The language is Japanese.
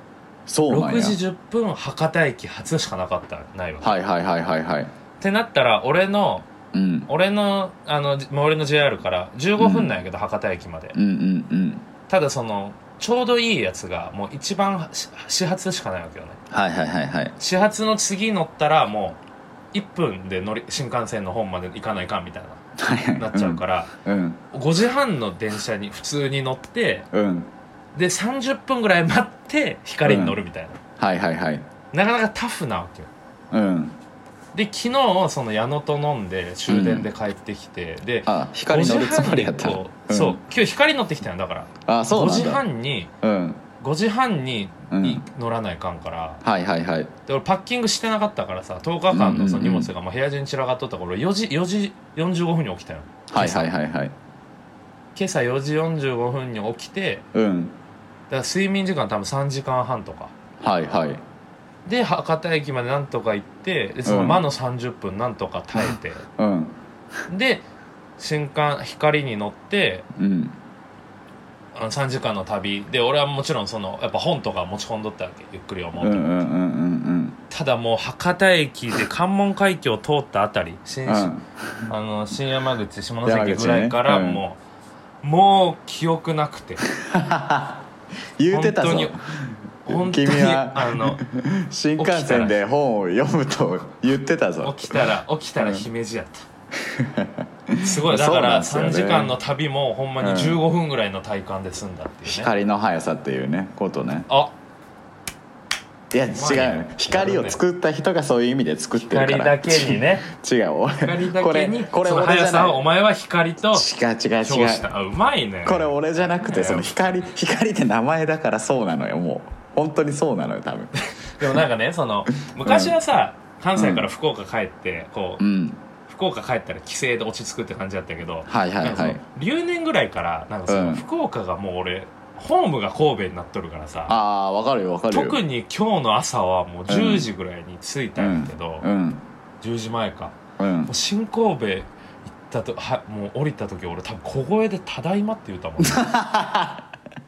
そうなん6や時10分博多駅発しかなかったないわ、はいはいはいはいはいってなったら俺のうん俺のあのじ俺の JR から15分なんやけど、博多駅までうんうんうんただそのちょうどいいやつがもう一番し始発しかないわけよねはいはいはいはい始発の次乗ったらもう1分で乗り新幹線の本まで行かないかんみたいはいはいななっちゃうから、 うん5時半の電車に普通に乗ってうんで30分ぐらい待って光に乗るみたいな、はいはいはいなかなかタフなわけようんで昨日その矢野と飲んで終電で帰ってきて、であ光乗るつもりやった5時半にこうそううん今日光乗ってきたんだからあそう5なん時だ半にうん5時半にうん乗らないかんから、はいはいはいで俺パッキングしてなかったからさ10日間のその荷物がまあ部屋中に散らかっとったから俺4時4時45分に起きたよはいはいはいはい今朝4時45分に起きてうんだから睡眠時間多分3時間半とかはいはいで博多駅までなんとか行ってでその間の30分なんとか耐えて、うんで新幹光に乗ってうんあの3時間の旅で俺はもちろんそのやっぱ本とか持ち込んどったわけゆっくりう思んううんと、うんうんただもう博多駅で関門海峡を通ったあたり新,、うんうんあの新山口下山関口ねぐらいからうんもう、もう記憶なくて言うてたぞ本当に本当に君はあの新幹線で本を読むと言ってたぞ起きたら起きたら姫路やった、 すごいだかそうなんらですよ3ね時間の旅もほんまにうん15分ぐらいの体感で済んだっていうね、光の速さっていうねことねあいや違うまあねよ光を作った人がそういう意味で作ってる光からだけにね違う俺光だこけれにこれその俺じ速ゃさなをお前は光とい違う違う評違うしたあうまいねこれ俺じゃなくてその光光って名前だからそうなのよもう本当にそうなのよ多分でもなんかねその昔はさ、関西から福岡帰ってこう、うん福岡帰ったら帰省で落ち着くって感じだったけど、はいなはんいかそはのい留年ぐらいからなんかその、うん福岡がもう俺ホームが神戸になっとるからさああーわかるよわかるよ特に今日の朝はもう10時ぐらいに着いたんやけど、うん10時前かうもんう新神戸行ったとはもう降りた時俺多分小声で「ただいま」って言うた もん